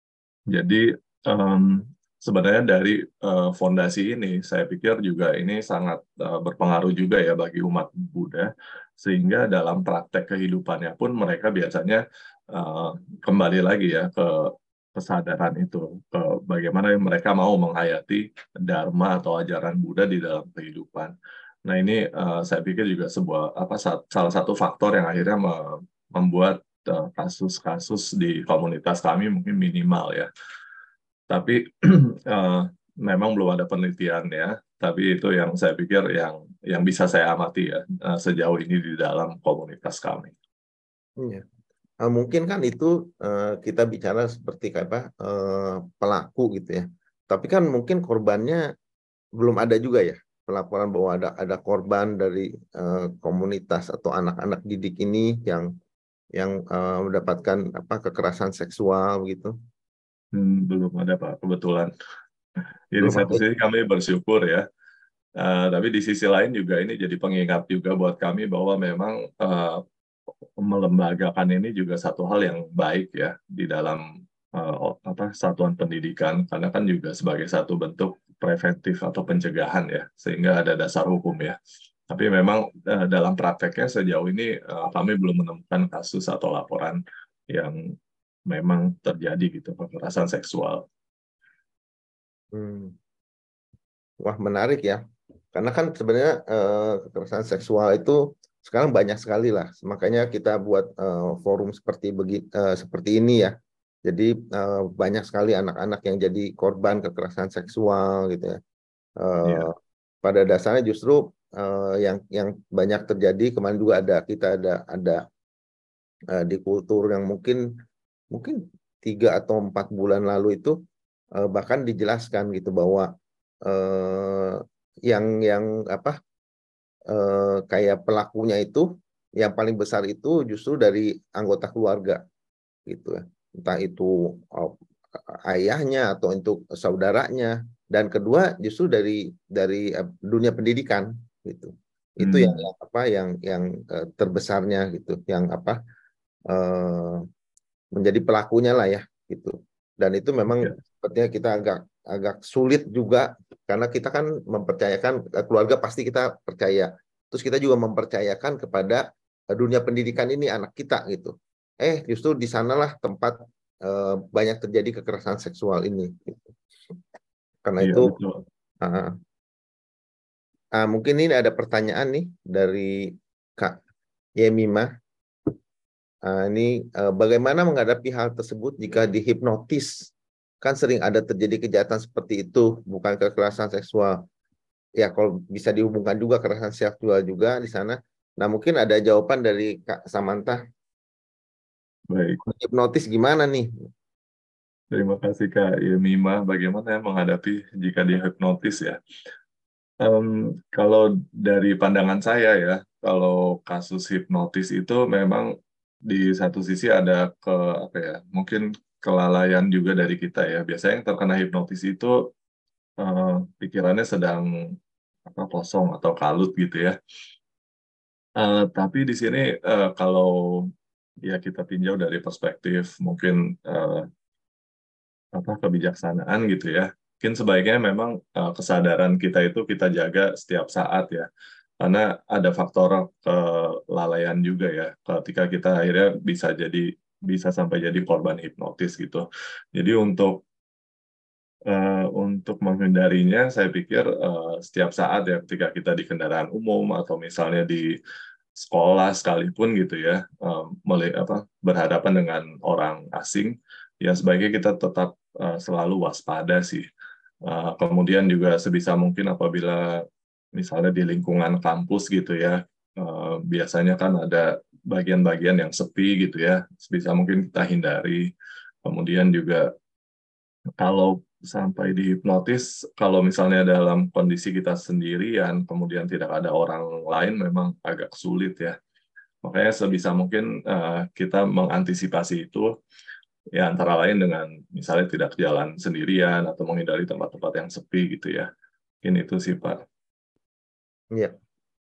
Jadi um, sebenarnya dari uh, fondasi ini saya pikir juga ini sangat uh, berpengaruh juga ya bagi umat Buddha sehingga dalam praktek kehidupannya pun mereka biasanya uh, kembali lagi ya ke kesadaran itu ke bagaimana mereka mau menghayati dharma atau ajaran Buddha di dalam kehidupan. Nah ini uh, saya pikir juga sebuah apa salah satu faktor yang akhirnya membuat Eh, kasus-kasus di komunitas kami mungkin minimal ya. Tapi uh, memang belum ada penelitian ya. Tapi itu yang saya pikir yang yang bisa saya amati ya uh, sejauh ini di dalam komunitas kami. Iya. Uh, mungkin kan itu uh, kita bicara seperti kayak apa uh, pelaku gitu ya. Tapi kan mungkin korbannya belum ada juga ya pelaporan bahwa ada ada korban dari uh, komunitas atau anak-anak didik ini yang yang uh, mendapatkan apa kekerasan seksual gitu? Hmm, belum ada pak kebetulan. Jadi belum satu sisi kami bersyukur ya, uh, tapi di sisi lain juga ini jadi pengingat juga buat kami bahwa memang uh, melembagakan ini juga satu hal yang baik ya di dalam uh, apa satuan pendidikan karena kan juga sebagai satu bentuk preventif atau pencegahan ya sehingga ada dasar hukum ya tapi memang uh, dalam prakteknya sejauh ini uh, kami belum menemukan kasus atau laporan yang memang terjadi gitu kekerasan seksual. Hmm. Wah menarik ya, karena kan sebenarnya uh, kekerasan seksual itu sekarang banyak sekali lah, makanya kita buat uh, forum seperti begi, uh, seperti ini ya. Jadi uh, banyak sekali anak-anak yang jadi korban kekerasan seksual gitu ya. Uh, yeah. Pada dasarnya justru uh, yang yang banyak terjadi kemarin juga ada kita ada ada uh, di kultur yang mungkin mungkin tiga atau empat bulan lalu itu uh, bahkan dijelaskan gitu bahwa uh, yang yang apa uh, kayak pelakunya itu yang paling besar itu justru dari anggota keluarga gitu ya. Entah itu uh, ayahnya atau untuk saudaranya. Dan kedua justru dari dari dunia pendidikan gitu. Itu hmm. yang, apa yang yang uh, terbesarnya gitu. Yang apa menjadi pelakunya lah ya gitu. Dan itu memang ya. sepertinya kita agak agak sulit juga karena kita kan mempercayakan eh, keluarga pasti kita percaya terus kita juga mempercayakan kepada dunia pendidikan ini anak kita gitu eh justru di sanalah tempat uh, banyak terjadi kekerasan seksual ini gitu. karena ya, itu uh, Uh, mungkin ini ada pertanyaan nih dari Kak Yemima. Uh, ini uh, bagaimana menghadapi hal tersebut jika dihipnotis? Kan sering ada terjadi kejahatan seperti itu, bukan kekerasan seksual. Ya, kalau bisa dihubungkan juga kekerasan seksual juga di sana. Nah, mungkin ada jawaban dari Kak Samantha. Baik. Hipnotis gimana nih? Terima kasih Kak Yemima. Bagaimana menghadapi jika dihipnotis ya? Um, kalau dari pandangan saya ya, kalau kasus hipnotis itu memang di satu sisi ada ke apa ya, mungkin kelalaian juga dari kita ya. Biasanya yang terkena hipnotis itu uh, pikirannya sedang apa kosong atau kalut gitu ya. Uh, tapi di sini uh, kalau ya kita tinjau dari perspektif mungkin uh, apa kebijaksanaan gitu ya mungkin sebaiknya memang uh, kesadaran kita itu kita jaga setiap saat ya karena ada faktor kelalaian juga ya ketika kita akhirnya bisa jadi bisa sampai jadi korban hipnotis gitu. Jadi untuk uh, untuk menghindarinya saya pikir uh, setiap saat ya ketika kita di kendaraan umum atau misalnya di sekolah sekalipun gitu ya um, apa berhadapan dengan orang asing ya sebaiknya kita tetap uh, selalu waspada sih. Eh, kemudian juga sebisa mungkin apabila misalnya di lingkungan kampus gitu ya, eh, biasanya kan ada bagian-bagian yang sepi gitu ya, sebisa mungkin kita hindari. Kemudian juga kalau sampai dihipnotis, kalau misalnya dalam kondisi kita sendirian, kemudian tidak ada orang lain, memang agak sulit ya. Makanya sebisa mungkin uh, kita mengantisipasi itu ya antara lain dengan misalnya tidak jalan sendirian atau menghindari tempat-tempat yang sepi gitu ya. Ini itu sih Pak. Iya.